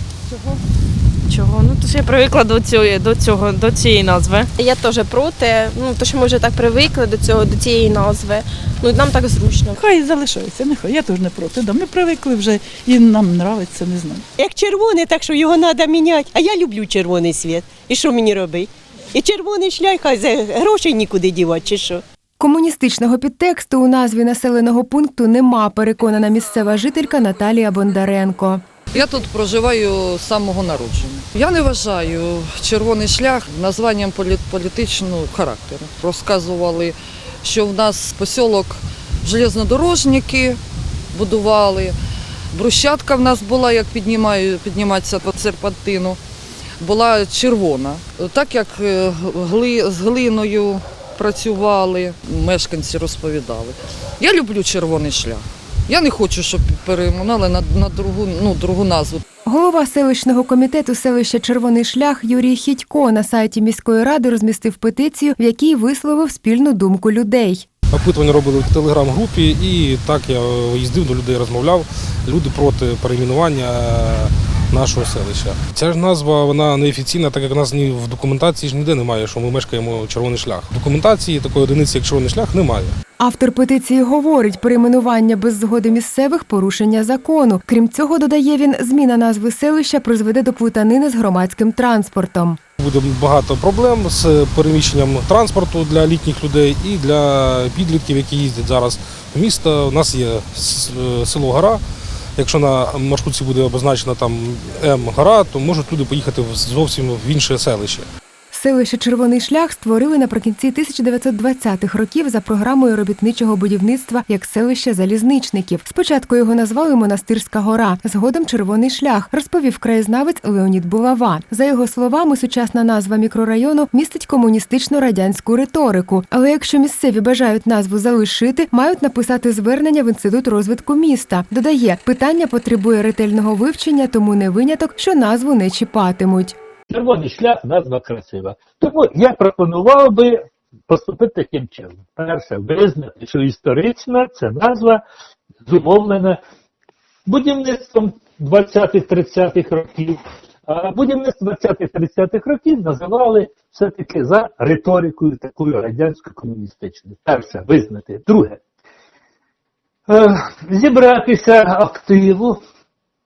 Чого? Чого? Ну, то ж я привикла до цього, до цього, до цієї назви. Я теж проти, ну то що ми вже так привикли до цього, до цієї назви. Ну нам так зручно. Хай залишається, нехай, я теж не проти. Да, ми привикли вже і нам подобається, не знаю. Як червоний, так що його треба міняти. А я люблю червоний світ. І що мені робити? І червоний шлях, хай за грошей нікуди дівати, чи що? Комуністичного підтексту у назві населеного пункту нема, переконана місцева жителька Наталія Бондаренко. Я тут проживаю з самого народження. Я не вважаю червоний шлях названням політичного характеру. Розказували, що в нас посілок железнодорожники будували. Брусчатка в нас була, як піднімаю, підніматися по серпантину, була червона. Так як е, гли, з глиною працювали, мешканці розповідали. Я люблю червоний шлях. Я не хочу, щоб перейменували на, на другу, ну, другу назву. Голова селищного комітету селища Червоний шлях Юрій Хідько на сайті міської ради розмістив петицію, в якій висловив спільну думку людей. Опитування робили в телеграм-групі, і так я їздив до людей, розмовляв. Люди проти перейменування нашого селища. Ця ж назва вона неофіційна, так як у нас ні в документації ж ніде немає, що ми мешкаємо червоний шлях. В документації такої одиниці, як червоний шлях, немає. Автор петиції говорить, перейменування без згоди місцевих порушення закону. Крім цього, додає він, зміна назви селища призведе до плутанини з громадським транспортом. Буде багато проблем з переміщенням транспорту для літніх людей і для підлітків, які їздять зараз в місто. У нас є село Гора. Якщо на маршрутці буде обозначена там М гора, то можуть люди поїхати зовсім в інше селище. Селище Червоний шлях створили наприкінці 1920-х років за програмою робітничого будівництва як селище залізничників. Спочатку його назвали Монастирська гора, згодом Червоний шлях, розповів краєзнавець Леонід Булава. За його словами, сучасна назва мікрорайону містить комуністичну радянську риторику. Але якщо місцеві бажають назву залишити, мають написати звернення в інститут розвитку міста. Додає, питання потребує ретельного вивчення, тому не виняток, що назву не чіпатимуть. Червоний шлях назва красива. Тому я пропонував би поступити таким чином. Перше, визнати, що історична ця назва зумовлена будівництвом 20-30-х років. А будівництво 20-30-х років називали все-таки за риторикою такою радянсько-комуністичною. Перше, визнати. Друге, е, зібратися активу